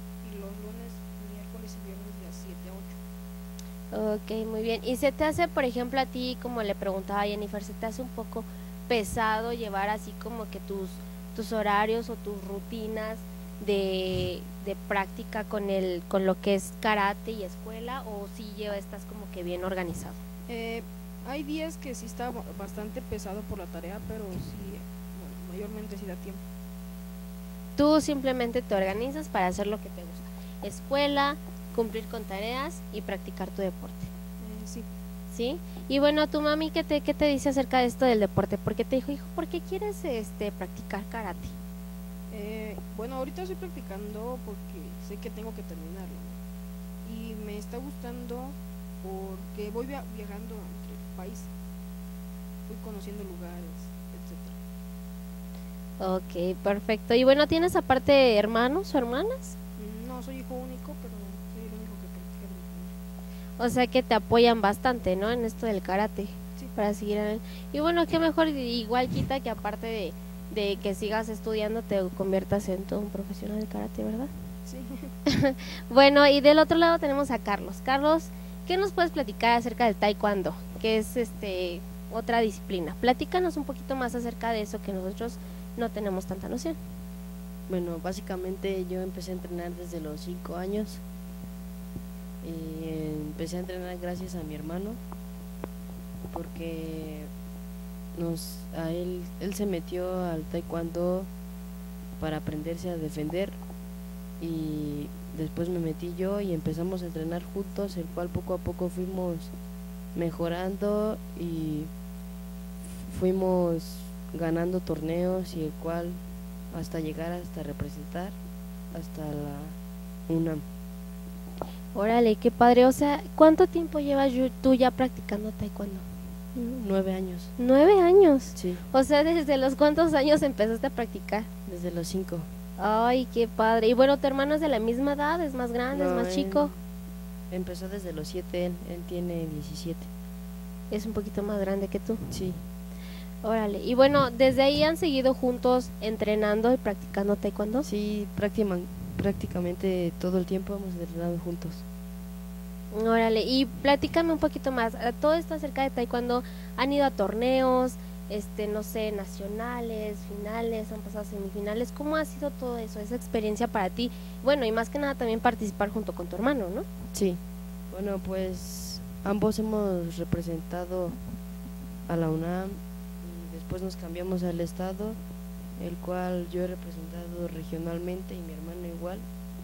los lunes, miércoles y viernes de 7 a 8. Ok, muy bien. ¿Y se te hace, por ejemplo, a ti, como le preguntaba a Jennifer, se te hace un poco pesado llevar así como que tus, tus horarios o tus rutinas de, de práctica con, el, con lo que es karate y escuela o si lleva, estás como que bien organizado? Eh, hay días que sí está bastante pesado por la tarea, pero sí, bueno, mayormente sí da tiempo. Tú simplemente te organizas para hacer lo que te gusta. Escuela, cumplir con tareas y practicar tu deporte. Eh, sí. ¿Sí? Y bueno, tu mami, ¿qué te, qué te dice acerca de esto del deporte? Porque te dijo, hijo, ¿por qué quieres este, practicar karate? Eh, bueno, ahorita estoy practicando porque sé que tengo que terminarlo. ¿no? Y me está gustando porque voy via- viajando entre países. Voy conociendo lugares, etcétera. Ok, perfecto. Y bueno, ¿tienes aparte hermanos o hermanas? No soy hijo único, pero soy el único que practica en mi familia. O sea que te apoyan bastante, ¿no? En esto del karate. Sí. Para seguir Y bueno, qué mejor, igual quita que aparte de, de que sigas estudiando, te conviertas en todo un profesional de karate, ¿verdad? Sí. Bueno, y del otro lado tenemos a Carlos. Carlos, ¿qué nos puedes platicar acerca del taekwondo? Que es este otra disciplina. Platícanos un poquito más acerca de eso que nosotros no tenemos tanta noción. Bueno, básicamente yo empecé a entrenar desde los 5 años. Y empecé a entrenar gracias a mi hermano porque nos a él él se metió al taekwondo para aprenderse a defender y después me metí yo y empezamos a entrenar juntos, el cual poco a poco fuimos mejorando y fuimos ganando torneos y el cual hasta llegar hasta representar hasta la UNAM. Órale, qué padre. O sea, ¿cuánto tiempo llevas tú ya practicando taekwondo? Nueve años, Nueve años. sí, O sea, ¿desde los cuántos años empezaste a practicar? desde los cinco. Ay, qué padre. Y bueno, ¿tu hermano es de la misma edad? ¿Es más grande? ¿Es más chico? Empezó desde los siete, él, él tiene 17. Es un poquito más grande que tú. Sí, Órale. Y bueno, ¿desde ahí han seguido juntos entrenando y practicando taekwondo? sí, práctima- prácticamente todo el tiempo hemos entrenado juntos. Órale, y platícame un poquito más. eh, Todo esto acerca de taekwondo, ¿han ido a torneos, este, no sé, nacionales, finales, han pasado semifinales? ¿Cómo ha sido todo eso, esa experiencia para ti? Bueno, y más que nada también participar junto con tu hermano, ¿no? Sí, bueno, pues ambos hemos representado a la UNAM después nos cambiamos al estado, el cual yo he representado regionalmente y mi hermano igual,